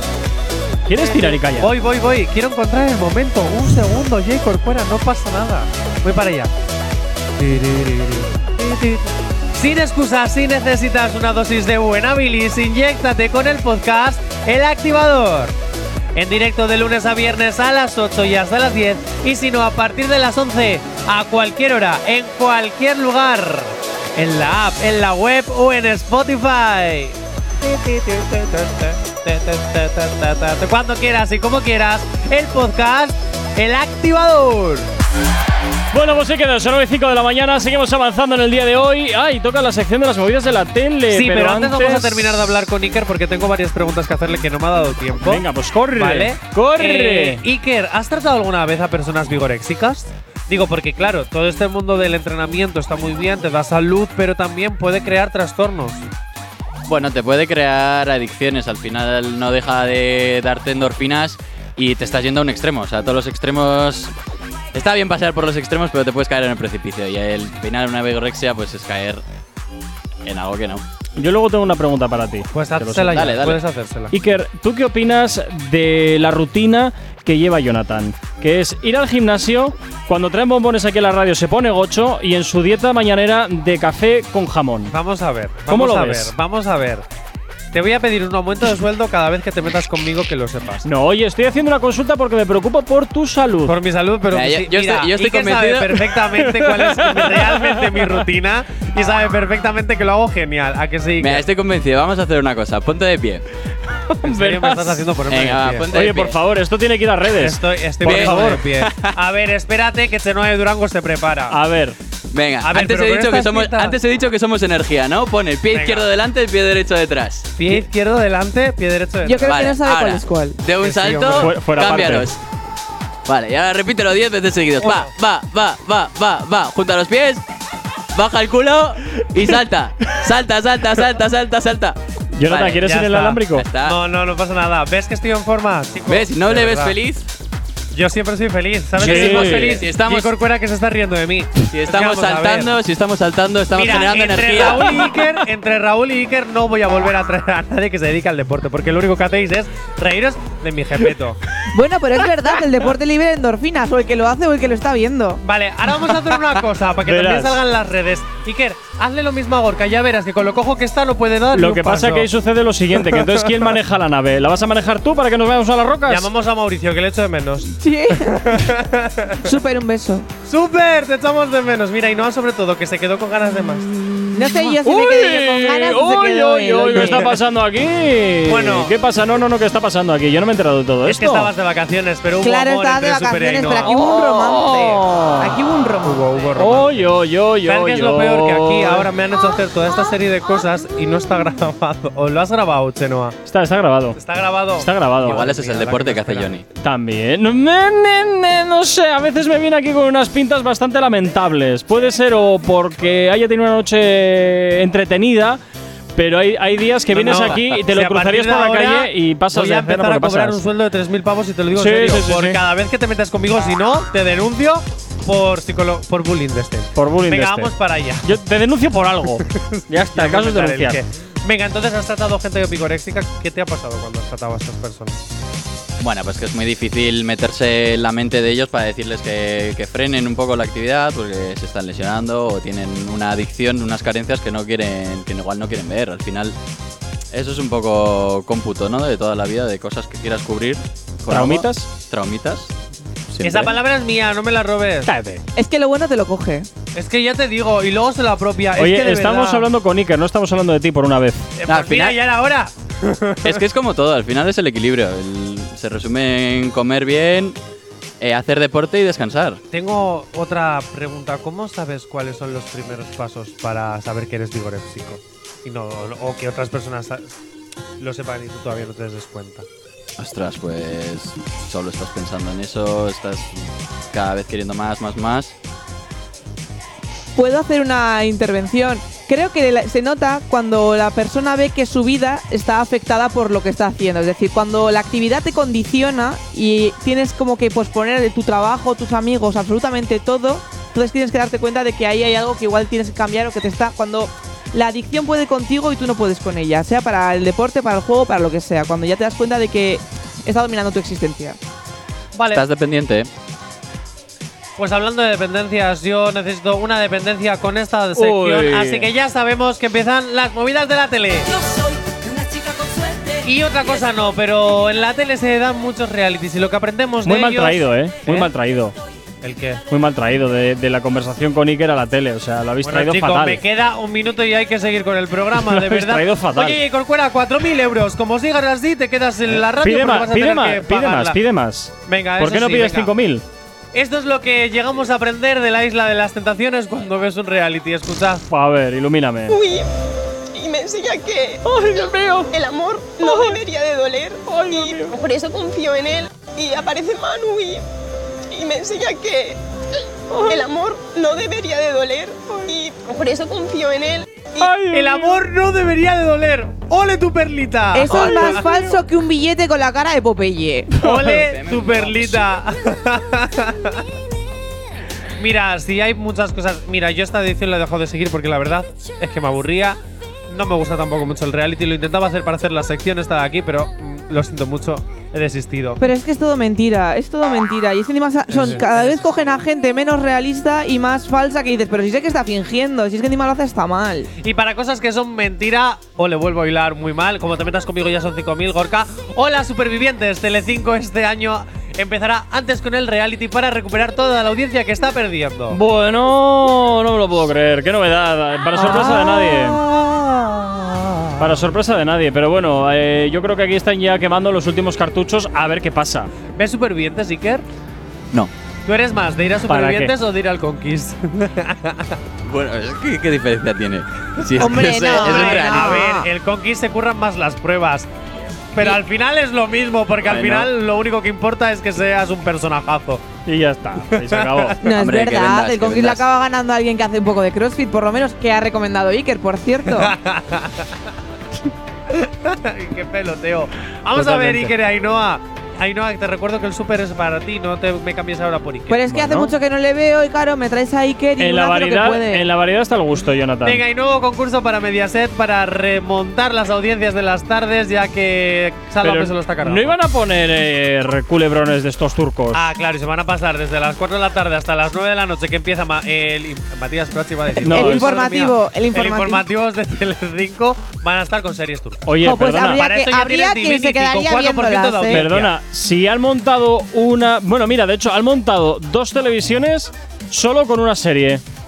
¿Quieres tirar y callar? Voy, voy, voy. Quiero encontrar el momento. Un segundo, J. Corcuera, no pasa nada. Voy para allá. Sin excusas, si necesitas una dosis de buena bilis, inyéctate con el podcast El Activador. En directo de lunes a viernes a las 8 y hasta las 10. Y si no, a partir de las 11, a cualquier hora, en cualquier lugar. En la app, en la web o en Spotify. Cuando quieras y como quieras, el podcast El Activador. Bueno, pues se queda, son 9 y 5 de la mañana, seguimos avanzando en el día de hoy. Ay, toca la sección de las movidas de la tele. Sí, Eh, pero, antes, vamos a terminar de hablar con Iker porque tengo varias preguntas que hacerle que no me ha dado tiempo. Venga, pues corre, ¿Vale? corre. Eh, Iker, ¿has tratado alguna vez a personas vigorexicas? Digo, porque claro, todo este mundo del entrenamiento está muy bien, te da salud, pero también puede crear trastornos. Bueno, te puede crear adicciones. Al final no deja de darte endorfinas y te estás yendo a un extremo. O sea, todos los extremos. Está bien pasar por los extremos, pero te puedes caer en el precipicio. Y al final, una vigorexia, pues es caer en algo que no. Yo luego tengo una pregunta para ti. Pues Que lo házela sé. ya, Dale, dale. puedes hacérsela. Iker, ¿tú qué opinas de la rutina que lleva Jonathan? Que es ir al gimnasio, cuando traen bombones aquí a la radio se pone gocho y en su dieta mañanera de café con jamón. Vamos a ver. ¿Cómo vamos lo a ves? ver, vamos a ver. Te voy a pedir un aumento de sueldo cada vez que te metas conmigo que lo sepas. No, oye, estoy haciendo una consulta porque me preocupo por tu salud. Por mi salud, pero Mira, yo- sí, yo estoy- yo estoy Iker sabe convencido- perfectamente cuál es realmente mi rutina y sabe perfectamente que lo hago genial. ¿A que sí? Iker? Mira, estoy convencido. Vamos a hacer una cosa. Ponte de pie. Estoy- me estás haciendo ponerme de Venga, va, pie. ponte de Oye, pie. por favor, esto tiene que ir a redes. Estoy, estoy Por poniéndome favor. de pie. A ver, espérate que Chenoa de Durango se prepara. A ver, Venga, A ver, antes, pero he con dicho que estas somos, citas- antes he dicho que somos energía, ¿no? Pone pie Venga. izquierdo delante, pie derecho detrás. Pie izquierdo delante, pie derecho detrás. Yo creo Vale, que no sabe ahora, cuál es cuál. De un Sí, sí, salto, hombre. Fu- fuera parte. cámbialos. Vale, y ahora repítelo 10 veces seguidos. Va, va, va, va, va, va. Junta los pies, baja el culo y salta. Salta, salta, salta, salta, salta. Jonathan, Vale, ¿quieres ya ir el está. alámbrico? Ya está. No, no, no pasa nada. ¿Ves que estoy en forma? chicos? ¿Ves? ¿No De le ves verdad. feliz? Yo siempre soy feliz. ¿Sabes? Sí. que soy más feliz. Si estamos- Y Corcuera que se está riendo de mí. Si estamos Vamos a ver. saltando, si estamos saltando, estamos Mira, generando entre energía. Raúl y Iker, entre Raúl y Iker no voy a volver a traer a nadie que se dedique al deporte, porque lo único que hacéis es reíros de mi jepeto. Bueno, pero es verdad que el deporte libre endorfinas, o el que lo hace o el que lo está viendo. Vale, ahora vamos a hacer una cosa para que Verás. también salgan las redes. Iker, hazle lo mismo a Gorka, ya verás que con lo cojo que está no puede dar. ni Lo un que pasa paso. que ahí sucede lo siguiente, que entonces ¿quién maneja la nave? ¿La vas a manejar tú para que nos vayamos a las rocas? Llamamos a Mauricio, que le echo de menos. Sí. Súper un beso. ¡Súper! Te echamos de menos. Mira, y no sobre todo, que se quedó con ganas de más. No sé yo si Uy, me quedé con ganas o se uy, quedó uy, él, uy, oye. ¿qué está pasando aquí? Bueno. ¿Qué pasa? No, no, no, ¿qué está pasando aquí? Yo no me he enterado de todo Es que esto. estabas de vacaciones, pero hubo Claro, amor estaba de entre este Super y vacaciones, pero Ainhoa. aquí hubo un romance. Aquí hubo un romance. Hubo, hubo romance. Oy, oy, oy, ¿Sabes oy, qué es lo peor? Que aquí oy. ahora me han hecho hacer toda esta serie de cosas y no está grabado. ¿O lo has grabado, Chenoa? Está, está grabado. ¿Está grabado? Está grabado. Igual ese es el Mira, la deporte que que me hace espera. Johnny. También. No, ne, ne, ne, no sé, a veces me viene aquí con unas pintas bastante lamentables. Puede ser o porque haya tenido una noche entretenida. Pero hay, hay días que No, vienes no. aquí y te Si lo a cruzarías partir de por la ahora calle y pasas voy de a cena empezar por a lo que cobrar pasas. un sueldo de 3.000 pavos y te lo digo Sí, en serio. sí, sí, por sí. cada vez que te metas conmigo, si no, te denuncio por psicolo- por bullying de este. Por bullying de Venga, este. vamos para allá. Yo te denuncio por algo. ya está, el Ya caso voy es a empezar denunciar. el qué. Venga, entonces has tratado gente picoréxica. ¿Qué te ha pasado cuando has tratado a estas personas? Bueno, pues que es muy difícil meterse en la mente de ellos para decirles que, que frenen un poco la actividad porque se están lesionando o tienen una adicción, unas carencias que no quieren, que igual no quieren ver. Al final, eso es un poco cómputo, ¿no? De toda la vida, de cosas que quieras cubrir. con algo. ¿Traumitas? Traumitas. siempre. Esa palabra es mía, no me la robes. Cállate. Es que lo bueno te lo coge. Es que ya te digo, y luego se la propia. Oye, es que de estamos verdad. hablando con Iker, no estamos hablando de ti por una vez. Eh, pues Al mira, final- ya era hora. Es que es como todo, al final es el equilibrio. El- se resume en comer bien, eh, hacer deporte y descansar. Tengo otra pregunta. ¿Cómo sabes cuáles son los primeros pasos para saber que eres vigorépsico? Y no, o o que otras personas sa- lo sepan y tú todavía no te des cuenta. Ostras, pues solo estás pensando en eso, estás cada vez queriendo más, más, más. Puedo hacer una intervención. Creo que la- se nota cuando la persona ve que su vida está afectada por lo que está haciendo. Es decir, cuando la actividad te condiciona y tienes como que posponer de tu trabajo, tus amigos, absolutamente todo, entonces tienes que darte cuenta de que ahí hay algo que igual tienes que cambiar o que te está. Cuando la adicción puede contigo y tú no puedes con ella, sea para el deporte, para el juego, para lo que sea. Cuando ya te das cuenta de que está dominando tu existencia. Vale, Estás dependiente. ¿eh? pues hablando de dependencias, yo necesito una dependencia con esta sección. Uy. Así que ya sabemos que empiezan las movidas de la tele. Y otra cosa no, pero en la tele se dan muchos realities y lo que aprendemos Muy de mal ellos- traído, ¿eh? Muy ¿Eh? mal traído. ¿El qué? Muy mal traído de, de la conversación con Iker a la tele. O sea, lo habéis Bueno, traído chicos, fatal. me queda un minuto y hay que seguir con el programa, Lo de habéis verdad. traído fatal. Oye, Corcuera, 4.000 euros. Como sigas así, te quedas en la radio pide porque más, vas a pide tener más, que pide más, pagarla. pide más. Venga, ¿Por eso qué no sí, pides venga. 5.000? Esto es lo que llegamos a aprender de la isla de las tentaciones cuando ves un reality. Escucha. A ver, ilumíname. Uy, y me enseña que el amor no debería de doler. y por eso confío en él. Y aparece Manu y, y me enseña que el amor no debería de doler. Y por eso confío en él. Y- El amor no debería de doler. ¡Ole tu perlita! Eso es Ole. más falso que un billete con la cara de Popeye. Ole tu perlita. Mira, si hay muchas cosas. Mira, yo esta edición la he dejado de seguir porque la verdad es que me aburría. No me gusta tampoco mucho el reality. Lo intentaba hacer para hacer la sección esta de aquí, pero mm, lo siento mucho. He desistido. Pero es que es todo mentira, es todo mentira. Y es que encima sa- son, sí. cada vez cogen a gente menos realista y más falsa que dices, pero si sé que está fingiendo, si es que encima lo hace está mal. Y para cosas que son mentira, o le vuelvo a hilar muy mal, como te metas conmigo ya son 5.000, Gorka. Hola, supervivientes. Telecinco este año empezará antes con el reality para recuperar toda la audiencia que está perdiendo. Bueno, no me lo puedo creer. Qué novedad. Para sorpresa de nadie. Ah. Para sorpresa de nadie. Pero bueno, eh, yo creo que aquí están ya quemando los últimos cartuchos a ver qué pasa. ¿Ves supervivientes, Iker? No. ¿Tú eres más de ir a ¿Para qué? supervivientes o de ir al Conquist? Bueno, es que- ¿qué, diferencia tiene? Si es Hombre, que es- es un reality. A ver, el Conquist se curran más las pruebas. Pero al final es lo mismo, porque al Bueno. final lo único que importa es que seas un personajazo. Y ya está, y se acabó. No es verdad, el Conquist la acaba ganando alguien que hace un poco de CrossFit, por lo menos que ha recomendado Iker, por cierto. Qué peloteo. Vamos a ver, Totalmente. Iker y Ainhoa. Ainhoa, te recuerdo que el súper es para ti, no te me cambies ahora por Iker. Pero Pues es que hace mucho que no le veo y claro, me traes a Iker y En no la, hace lo que variedad, puede. en la variedad está el gusto, Jonathan. Venga, y nuevo concurso para Mediaset para remontar las audiencias de las tardes, ya que Sálvame Pero se lo está cargando. no iban a poner eh, culebrones de estos turcos. Ah, claro, y se van a pasar desde las 4 de la tarde hasta las 9 de la noche que empieza Ma- el in- Matías Prats iba a decir. No, El Madre informativo, mía. el informativo. informativos de Telecinco van a estar con series turcas. Oye, Jo, pues perdona. habría Para que- esto ya habría tienen quien se Divinity quedaría con 4% de viéndolas, ¿eh? audiencia. Perdona, si han montado una. Bueno, mira, de hecho, han montado dos televisiones solo con una serie.